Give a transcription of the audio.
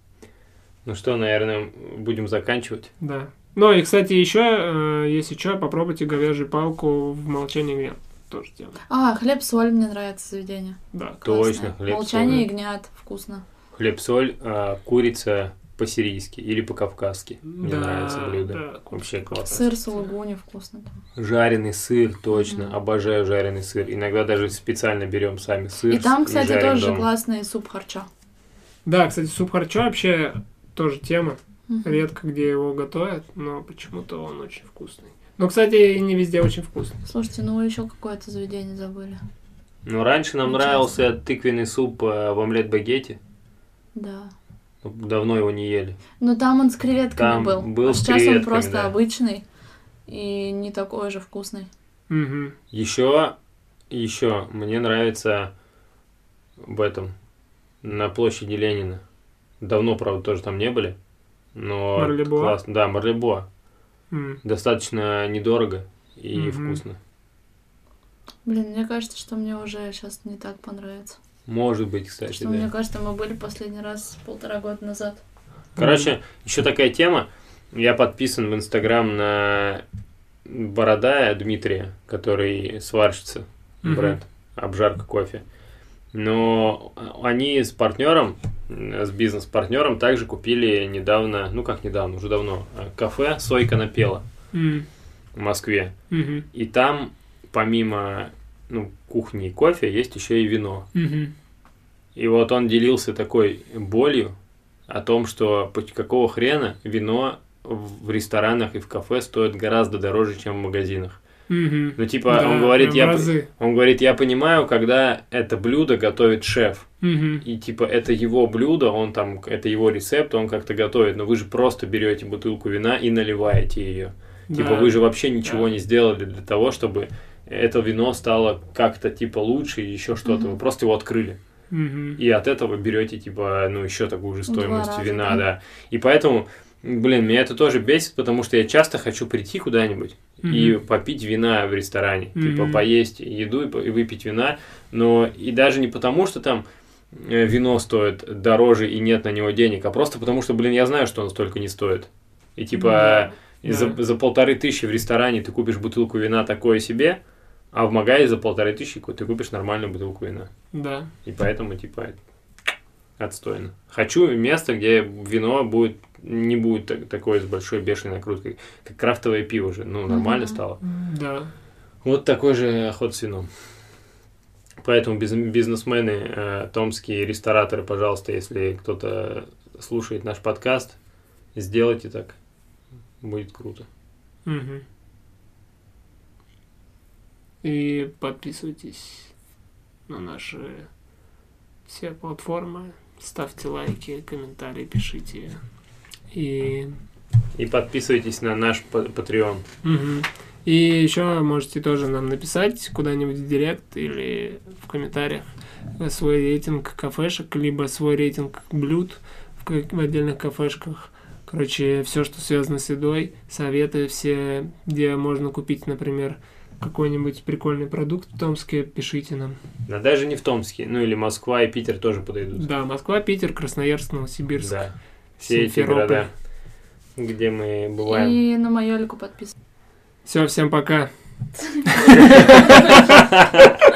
Ну что, наверное, будем заканчивать. Да. Ну и, кстати, еще, э, если что, попробуйте говяжью палку в молчании ягнят. Тоже тема. А, хлеб-соль мне нравится заведение. Да. Точно, Классное. хлеб-соль. Молчание ягнят, вкусно. Хлеб, соль, а, курица по-сирийски или по-кавказски. Мне Да, нравится блюдо. да. Вообще классно. Сыр сулугуни вкусно там. Жареный сыр, точно. Мгм. Обожаю жареный сыр. Иногда даже специально берем сами сыр. И там, кстати, жарим тоже дома. классный суп харча. Да, кстати, суп харчо вообще тоже тема. Мгм. Редко где его готовят, но почему-то он очень вкусный. Но, кстати, и не везде очень вкусный. Слушайте, ну еще какое-то заведение забыли. Ну, раньше нам Ну, нравился тыквенный суп э, в омлет-багете. Да. Ну, Давно его не ели. Но там он с креветками Там был. был а с сейчас он креветками, просто да. обычный и не такой же вкусный. Мгм. Еще, еще мне нравится в этом, на площади Ленина. Давно, правда, тоже там не были. Но Марлебоа? классно. Да, Марлебоа. М. Достаточно недорого и Мгм. вкусно. Блин, мне кажется, что мне уже сейчас не так понравится. Может быть, Потому кстати, что, да. мне кажется, мы были последний раз полтора года назад. Короче, еще такая тема. Я подписан в Инстаграм на Бородая Дмитрия, который сварщица, Мгм. бренд, обжарка кофе. Но они с партнером, э, с бизнес-партнером также купили недавно, ну как недавно, уже давно, э, кафе «Сойка напела» М. в Москве. Мгм. И там помимо ну, кухни и кофе есть еще и вино. Мгм. И вот он делился такой болью о том, что по- какого хрена вино в в ресторанах и в кафе стоит гораздо дороже, чем в магазинах. Мгм. Ну, типа, Да, он говорит, прям я, п- в разы. он говорит, я понимаю, когда это блюдо готовит шеф, Мгм. и, типа, это его блюдо, он там, это его рецепт, он как-то готовит, но вы же просто берете бутылку вина и наливаете ее. Типа, Да. вы же вообще ничего Да. не сделали для того, чтобы это вино стало как-то, типа, лучше и еще что-то. Вы Мгм. просто его открыли. Мгм. И от этого берете, типа, ну, еще такую же Два стоимость раза, вина, да. да. И поэтому, блин, меня это тоже бесит, потому что я часто хочу прийти куда-нибудь и Мгм. попить вина в ресторане. Типа, Мгм. поесть еду и, по- и выпить вина. Но и даже не потому, что там э, вино стоит дороже и нет на него денег, а просто потому, что, блин, я знаю, что он столько не стоит. И типа Да. За, Да. за полторы тысячи в ресторане ты купишь бутылку вина такое себе, а в Магае за полторы тысячи ку- ты купишь нормальную бутылку вина. Да. И поэтому, типа, отстойно. Хочу место, где вино будет не будет так- такой с большой бешеной накруткой, как крафтовое пиво же. Ну, нормально да. стало. Да. Вот такой же ход с вином. Поэтому биз- бизнесмены, э, томские рестораторы, пожалуйста, если кто-то слушает наш подкаст, сделайте так. Будет круто. Мгм. И подписывайтесь на наши все платформы, ставьте лайки, комментарии пишите. И И подписывайтесь на наш па- Patreon. Мгм. И еще можете тоже нам написать куда-нибудь в директ или в комментариях свой рейтинг кафешек, либо свой рейтинг блюд в, ка- в отдельных кафешках. Короче, все, что связано с едой, советы все, где можно купить, например, какой-нибудь прикольный продукт в Томске, пишите нам. Да даже не в Томске. Ну или Москва и Питер тоже подойдут. Да, Москва, Питер, Красноярск, Новосибирск, Да. Все эти города, где мы бываем. И на майолику подписывайтесь. Все, всем пока.